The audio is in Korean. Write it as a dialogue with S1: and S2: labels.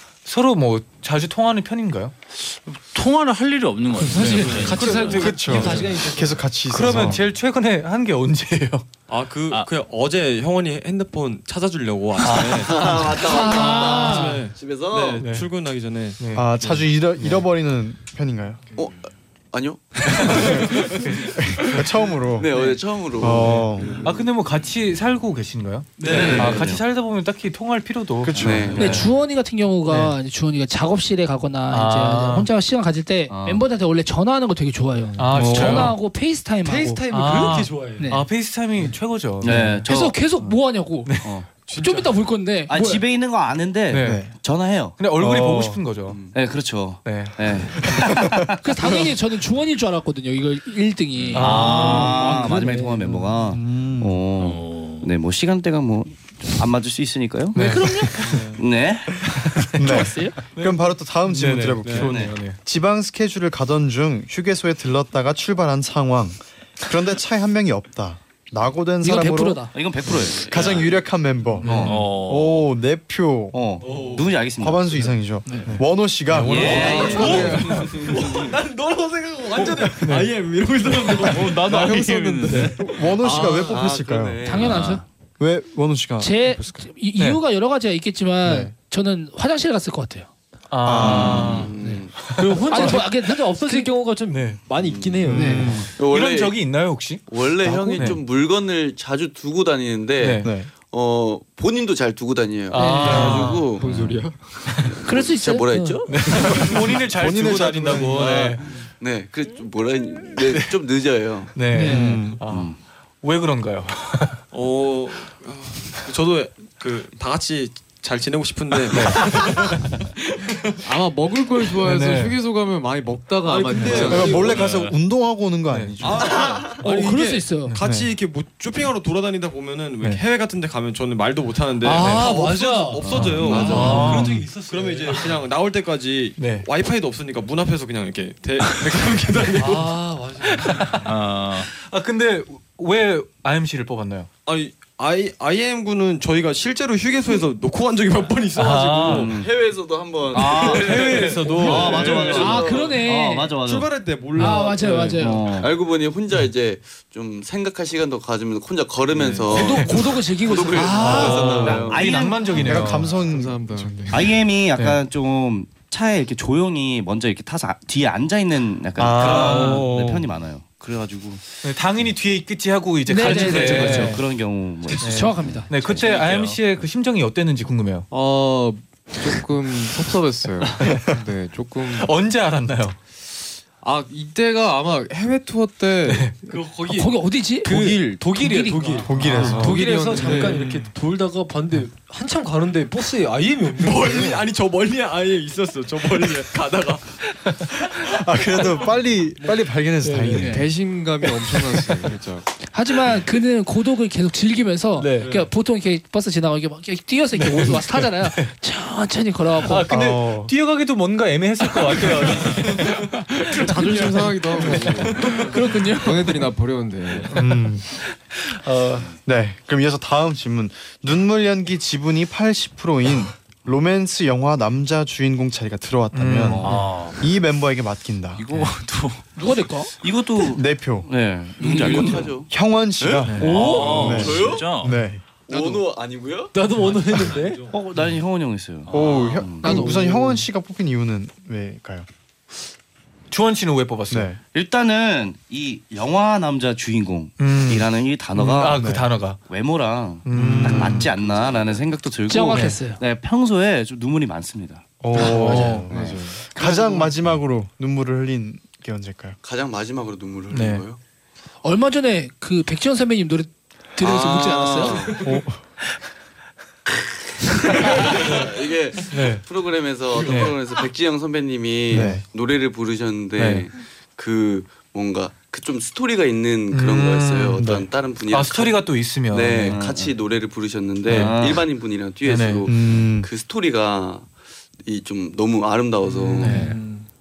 S1: 서로 뭐 자주 통하는 편인가요?
S2: 통화를 할 일이 없는 것 같아요. 네.
S1: 같이 살때 그렇죠.
S3: 계속 같이 있어서.
S1: 그러면 제일 최근에 한 게 언제예요?
S4: 아 그
S2: 아.
S4: 그냥 어제 형원이 핸드폰 찾아주려고 아침에
S5: 아 맞다 맞다. 맞다.
S4: 아침에
S5: 집에서
S4: 네, 출근하기 전에
S3: 아 자주 잃어, 잃어버리는 편인가요?
S5: 어, 아니요.
S3: 그러니까 처음으로.
S5: 네, 어제 처음으로.
S3: 어.
S1: 아 근데 뭐 같이 살고 계신가요?
S5: 네.
S1: 아 같이 살다 보면 딱히 통할 필요도.
S3: 그렇죠.
S1: 네.
S6: 근데 주원이 같은
S7: 네.
S6: 경우가 이제 주원이가 작업실에 가거나
S1: 아.
S6: 이제 혼자 시간 가질 때
S1: 아.
S6: 멤버들한테 원래 전화하는 거 되게 좋아해요.
S1: 아, 진짜요?
S6: 전화하고 페이스타임하고.
S1: 페이스타임을 그렇게 좋아해요?
S6: 네.
S1: 아 페이스타임이 최고죠.
S8: 네, 저-
S6: 그래서 계속 뭐 하냐고.
S8: 어.
S6: 좀 이따 볼 건데.
S8: 아
S6: 뭐야.
S8: 집에 있는 거 아는데
S1: 네.
S8: 전화해요.
S1: 근데 얼굴이 보고 싶은 거죠.
S8: 네, 그렇죠.
S1: 네.
S6: 그래서 당연히 저는 주원일 줄 알았거든요. 이거 1등이.
S8: 아, 마지막에 통화한 멤버가 어. 네, 뭐 시간대가 뭐 안 맞을 수 있으니까요. 네, 그럼요. 네.
S3: 네. 그럼 바로 또 다음 질문
S8: 네네.
S3: 드려볼게요.
S8: 네. 좋네요, 네.
S3: 지방 스케줄을 가던 중 휴게소에 들렀다가 출발한 상황. 그런데 차에 한 명이 없다. 낙오된
S8: 이건
S3: 사람으로
S8: 100%다. 아, 이건 100%예요.
S3: 가장 유력한 멤버.
S2: 네. 어.
S3: 오, 네 표.
S8: 어. 누군지 알겠습니다.
S9: 네.
S3: 과반수 음. 이상이죠. 네. 원호 씨가 아,
S8: 예.
S3: 오, 축하드려요.
S4: 난 너라고 생각하고 완전히 아예 이러고 있었는데.
S3: 나도
S4: I am
S3: 썼는데. 원호 씨가
S4: 아,
S3: 왜
S4: 아,
S3: 뽑혔을까요?
S4: 그러네.
S6: 당연하죠.
S3: 왜 원호 씨가?
S6: 제 이- 이유가 여러 가지가 있겠지만 저는 화장실 갔을 것 같아요.
S1: 아.
S5: 음. 네.
S7: 그리고 혼자
S6: 아니, 네. 뭐, 아,
S7: 없어질 경우가 좀 많이 있긴 해요.
S5: 원래-
S1: 이런 적이 있나요 혹시?
S5: 원래
S1: 나고?
S5: 형이
S1: 네.
S5: 좀 물건을 자주 두고 다니는데
S1: 네.
S5: 어 본인도 잘 두고 다녀요.
S1: 아.
S5: 그래가지고 뭔
S1: 소리야?
S6: 그럴 수 있어요.
S5: 제가 뭐라 했죠?
S1: 본인을 잘
S5: 본인을
S1: 두고
S5: 잘
S1: 다닌다고. 네.
S5: 네, 그좀 뭐라 했- 네, 좀 늦어요.
S1: 네. 아. 왜 그런가요?
S4: 어, 저도 그 다 같이 잘 지내고 싶은데
S9: 뭐. 아마 먹을 걸 좋아해서
S4: 네네.
S9: 휴게소 가면 많이 먹다가
S4: 아니,
S9: 아마
S4: 근데
S9: 늦지 않을까.
S4: 내가
S3: 몰래 가서 운동하고 오는 거
S9: 네.
S3: 아니죠?
S4: 어,
S6: 그럴 수 있어요.
S4: 같이
S3: 네.
S4: 이렇게 뭐 쇼핑하러 돌아다니다 보면은 왜 해외 같은 데 가면 저는 말도 못 하는데 네.
S6: 아,
S4: 없어져,
S6: 맞아.
S4: 없어져요.
S6: 아, 맞아.
S4: 그런 적이 있었어요. 그러면 이제 그냥 나올 때까지 와이파이도 없으니까 문 앞에서 그냥 이렇게 대
S7: 아
S1: 아. 아 근데 왜 IMC를 뽑았나요?
S4: 아니 아이 IM 군은 저희가 실제로 휴게소에서 놓고 간 적이 몇 번 있어가지고
S1: 아,
S5: 음. 해외에서도 한번
S8: 아, 맞아 맞아.
S6: 아, 그러네.
S8: 어, 맞아 맞아.
S4: 출발할 때 몰라.
S6: 아 맞아요 맞아요.
S5: 알고 보니 혼자 이제 좀 생각할 시간도 가지면서 혼자 걸으면서
S6: 고독을 즐기고 있어요.
S5: 아,
S8: 아이 낭만적이네요.
S3: 약간 감성.
S9: 네.
S8: IM이 약간 좀 차에 이렇게 조용히 먼저 이렇게 타서 아- 뒤에 앉아 있는 약간
S1: 아.
S8: 그런
S1: 오.
S8: 네, 편이 많아요. 그래가지고
S1: 네, 당연히 뒤에 있겠지 하고 이제
S8: 네,
S1: 가는데
S8: 네, 그렇죠, 그렇죠. 그런 경우 뭐 있어요.
S6: 정확합니다.
S1: 네, 그때 IMC의 그 심정이 어땠는지 궁금해요.
S9: 어 조금 섭섭했어요. 네, 조금
S1: 언제 알았나요?
S9: 아 이때가 아마 해외 투어 때
S3: 네.
S6: 아, 거기 어디지?
S9: 독일 독일이에요 독일
S1: 아,
S4: 어,
S3: 독일에서.
S7: 독일에서 잠깐
S9: 네.
S7: 이렇게 돌다가 봤는데 한참 가는데 버스에 IM이 없는
S4: 멀리 아니 저 멀리 아예 있었어. 저 멀리 가다가
S3: 아 그래도 빨리 빨리 발견해서 다행이네.
S9: 배신감이 엄청났어요 그렇죠. 진짜.
S6: 하지만 그는 고독을 계속 즐기면서
S4: 네.
S6: 그러니까 보통 이렇게 버스 지나가고 이렇게 막 이렇게 뛰어서 이렇게 오서 와서 타잖아요.
S4: 네.
S6: 천천히 걸어가고.
S1: 아 근데 뛰어가기도 뭔가 애매했을 것 같아요.
S9: 자존심 상하기도 하고.
S6: 그렇군요.
S9: 너네들이 나 버려온대.
S3: 음. 어, 네. 그럼 이어서 다음 질문. 눈물 연기 지분이 80%인 로맨스 영화 남자 주인공 자리가
S8: 음.
S3: 들어왔다면
S8: 아.
S3: 이 멤버에게 맡긴다.
S8: 이것도
S6: 누가 될까?
S8: 이것도
S3: 네 표.
S8: 네. 누군지 알것 같아요.
S3: 형원 씨가.
S8: 네?
S2: 어,
S3: 오.
S8: 아,
S3: 네.
S8: 저요?
S3: 네.
S5: 원호 아니고요?
S7: 나도 원호 했는데.
S8: 어, 나는 형원 형 했어요.
S3: 오. 형,
S8: 나도
S3: 나도 우선
S8: 오늘-
S3: 형원 씨가 뽑힌 이유는 왜일까요?
S1: 주원 씨는 왜 뽑았어요?
S3: 네.
S8: 일단은 이 영화 남자 주인공이라는 이 단어가
S1: 음, 아, 그 단어가.
S8: 외모랑
S9: 음.
S8: 딱 맞지 않나라는 생각도 들고
S3: 정확했어요.
S8: 네, 평소에 좀 눈물이 많습니다.
S3: 오. 맞아요. 가장 마지막으로 눈물을 흘린 게 언제일까요?
S5: 가장 마지막으로 눈물을 흘린
S3: 네.
S5: 거예요.
S6: 얼마 전에 그 백지현 선배님 노래 들으면서
S5: 아.
S6: 묻지 않았어요?
S5: 이게
S1: 네.
S5: 프로그램에서 어떤
S1: 네.
S5: 프로그램에서 백지영 선배님이
S1: 네.
S5: 노래를 부르셨는데
S1: 네.
S5: 그 뭔가 그 좀 스토리가 있는 그런
S1: 음,
S5: 거였어요. 어떤
S1: 네.
S5: 다른 분이랑
S1: 아, 스토리가 또 있으면.
S5: 네
S1: 음,
S5: 같이 노래를 부르셨는데
S1: 아.
S5: 일반인 분이랑 듀엣으로
S1: 네네.
S3: 음.
S5: 그 스토리가 이 좀 너무 아름다워서